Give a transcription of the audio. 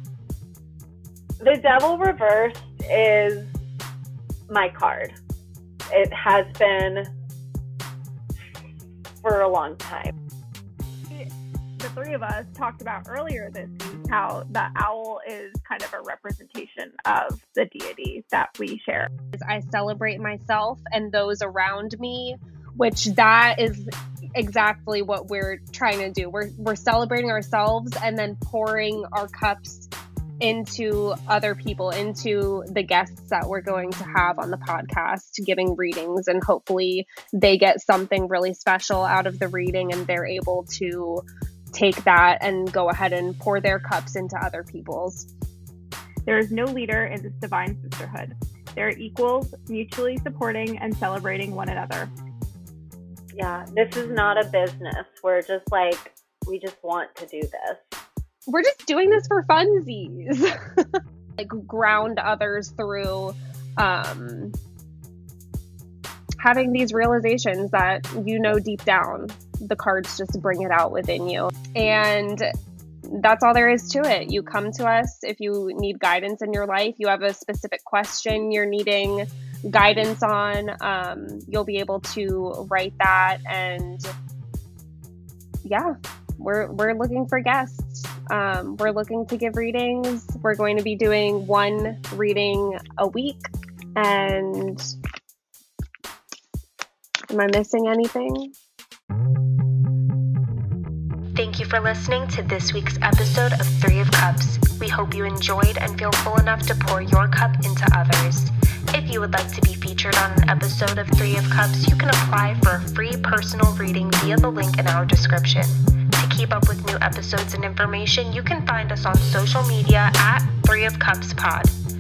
The devil reversed is my card. It has been for a long time the three of us talked about earlier this week how the owl is kind of a representation of the deity that we share. I celebrate myself and those around me, which that is exactly what we're trying to do. We're we're celebrating ourselves and then pouring our cups into other people, into the guests that we're going to have on the podcast, giving readings, and hopefully they get something really special out of the reading and they're able to take that and go ahead and pour their cups into other people's. There is no leader in this divine sisterhood. They're equals, mutually supporting and celebrating one another. Yeah, this is not a business. We're just like, we just want to do this. We're just doing this for funsies. like, ground others through um, having these realizations that you know deep down the cards just bring it out within you. And that's all there is to it. You come to us if you need guidance in your life, you have a specific question you're needing guidance on, um, you'll be able to write that. And yeah, we're, we're looking for guests. Um, we're looking to give readings. We're going to be doing one reading a week. And Am I missing anything? Thank you for listening to this week's episode of Three of Cups. We hope you enjoyed and feel full enough to pour your cup into others. If you would like to be featured on an episode of Three of Cups, you can apply for a free personal reading via the link in our description. Keep up with new episodes and information, you can find us on social media at Three of Cups Pod.